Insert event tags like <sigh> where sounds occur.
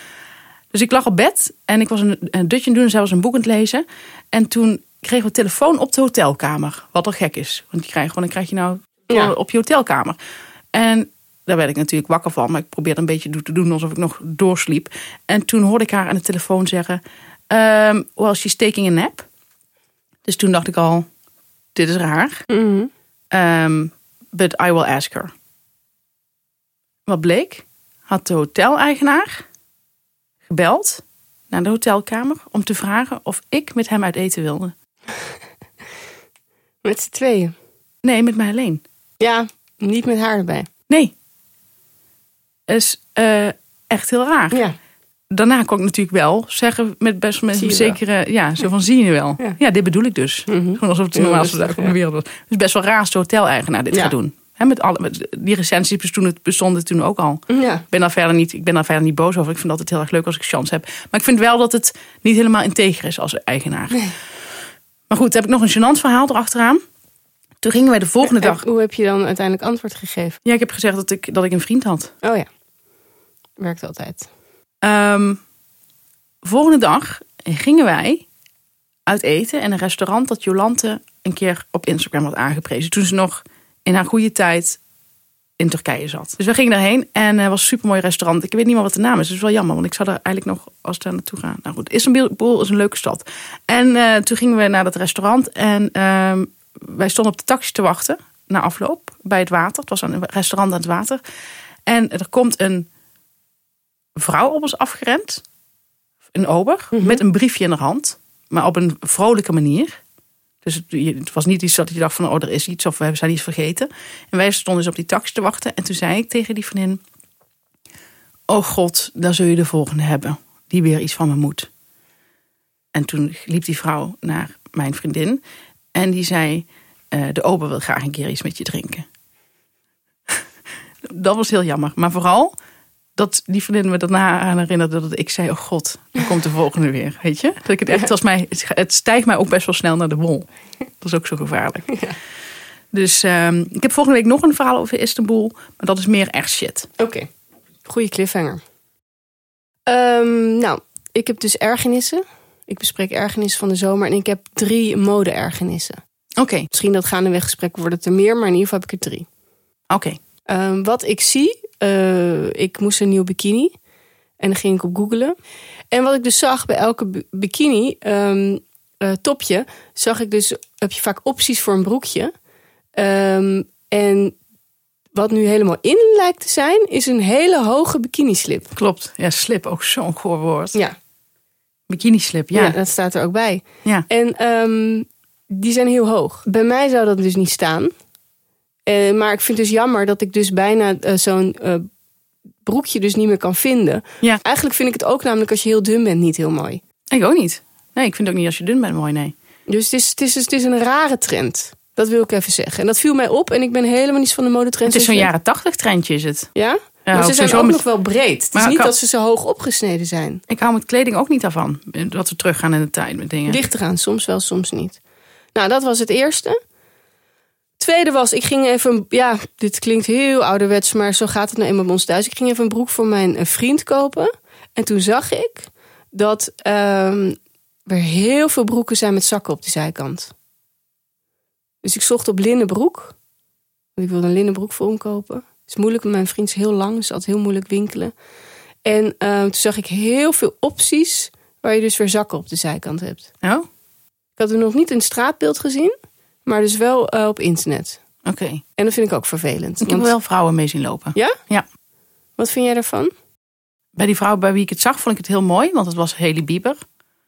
Dus ik lag op bed en ik was een, een dutje aan het doen en zelfs een boek aan het lezen. En toen kregen we telefoon op de hotelkamer. Wat al gek is. Want je krijgt gewoon, dan krijg je nou Ja. op je hotelkamer. En Daar werd ik natuurlijk wakker van, maar ik probeerde een beetje te doen alsof ik nog doorsliep. En toen hoorde ik haar aan de telefoon zeggen: ehm Well, she's taking a nap. Dus toen dacht ik al: Dit is raar. Mhm. Ehm, but I will ask her. Wat bleek? Had de hoteleigenaar gebeld naar de hotelkamer om te vragen of ik met hem uit eten wilde. Met z'n tweeën. Nee, met mij alleen. Ja, niet met haar erbij. Nee. Is eh, echt heel raar. Ja. Daarna kon ik natuurlijk wel zeggen met best wel Zie mensen je zekere... Ja, zo van zie je wel. Ja, Ja. Mhm. dit bedoel ik dus. Gewoon alsof het de Heel normaalste dag rustig, van de wereld was. Dus best wel raar als de hoteleigenaar dit Ja. gaat doen. Hè, met alle, met, die recensies bestonden, bestonden toen ook al. Ja. Ik ben daar verder niet, ik ben daar verder niet boos over. Ik vind het altijd heel erg leuk als ik chance heb. Maar ik vind wel dat het niet helemaal integer is als eigenaar. Maar goed, heb ik nog een gênant verhaal erachteraan. Toen gingen wij de volgende dag. En Hoe heb je dan uiteindelijk antwoord gegeven? Ja, ik heb gezegd dat ik, dat ik een vriend had. Oh ja. Werkt altijd. Ehm, volgende dag gingen wij uit eten in een restaurant dat Jolante een keer op Instagram had aangeprezen. Toen ze nog in haar goede tijd in Turkije zat. Dus we gingen daarheen en het was een supermooi restaurant. Ik weet niet meer wat de naam is. Dat is wel jammer, want ik zou daar eigenlijk nog als ik daar naartoe gaan. Nou goed, Istanbul is een leuke stad. En eh, toen gingen we naar dat restaurant en ehm, wij stonden op de taxi te wachten na afloop bij het water. Het was een restaurant aan het water. En er komt een vrouw op ons afgerend. Een ober. Met een briefje in de hand. Maar op een vrolijke manier. Dus het, je- het was niet iets dat je dacht van... oh, er is iets of we zijn iets vergeten. En wij stonden dus op die taxi te wachten. En toen zei ik tegen die vriendin... oh god, daar zul je de volgende hebben. Die weer iets van me moet. En toen liep die vrouw naar mijn vriendin. En die zei... eh, de ober wil graag een keer iets met je drinken. <laughs> dat was heel jammer. Maar vooral dat die vriendin me daarna aan herinnerde dat ik zei: Oh god, dan komt de volgende weer. Weet je? Dat ik het echt als mij, het- het stijgt mij ook best wel snel naar de wol. Dat is ook zo gevaarlijk. Dus ehm, ik heb volgende week nog een verhaal over Istanbul, maar dat is meer echt shit. Oké. Goeie cliffhanger. Ehm, nou, ik heb dus ergernissen. Ik bespreek ergernissen van de zomer. En ik heb drie mode-ergernissen. Oké, Misschien dat gaandeweg gesprekken worden het er meer. Maar in ieder geval heb ik er drie. oké. Ehm, wat ik zie, eh, ik moest een nieuwe bikini. En dan ging ik op googlen. En wat ik dus zag bij elke bi- bikini, ehm, eh, topje, zag ik dus, heb je vaak opties voor een broekje. Ehm, en wat nu helemaal in lijkt te zijn, is een hele hoge bikinislip. Klopt. Ja, slip ook zo'n goor woord. Ja, Bikini slip, ja. ja. ja. dat staat er ook bij. En ehm, die zijn heel hoog. Bij mij zou dat dus niet staan. Eh, maar ik vind het dus jammer dat ik dus bijna eh, zo'n eh, broekje dus niet meer kan vinden. Ja. Eigenlijk vind ik het ook namelijk als je heel dun bent niet heel mooi. Ik ook niet. Nee, ik vind ook niet als je dun bent mooi, nee. Dus het is, het is, het is een rare trend. Dat wil ik even zeggen. En dat viel mij op en ik ben helemaal niet van de modetrends. Het is zo'n ja. jaren tachtig trendje is het. Ja? maar ook ze zijn sowieso ook met- nog wel breed. Het is Maar niet kan- dat ze zo hoog opgesneden zijn. Ik hou met kleding ook niet daarvan. Dat we teruggaan in de tijd met dingen. Ligt eraan, soms wel, soms niet. Nou, dat was het eerste. Tweede was, ik ging even, ja, dit klinkt heel ouderwets, maar zo gaat het nou eenmaal bij ons thuis. Ik ging even een broek voor mijn eh, vriend kopen. En toen zag ik dat ehm, er heel veel broeken zijn met zakken op de zijkant. Dus ik zocht op linnen broek. Want ik wilde een linnen broek voor hem kopen. Het is moeilijk, want mijn vriend is heel lang, dus altijd heel moeilijk winkelen. En ehm, toen zag ik heel veel opties waar je dus weer zakken op de zijkant hebt. Oh, Ik had hem nog niet in het straatbeeld gezien, maar dus wel eh, op internet. oké. En dat vind ik ook vervelend. Ik heb want- wel vrouwen mee zien lopen. Ja? Ja. Wat vind jij daarvan? Bij die vrouw bij wie ik het zag, vond ik het heel mooi, want het was Haley Bieber.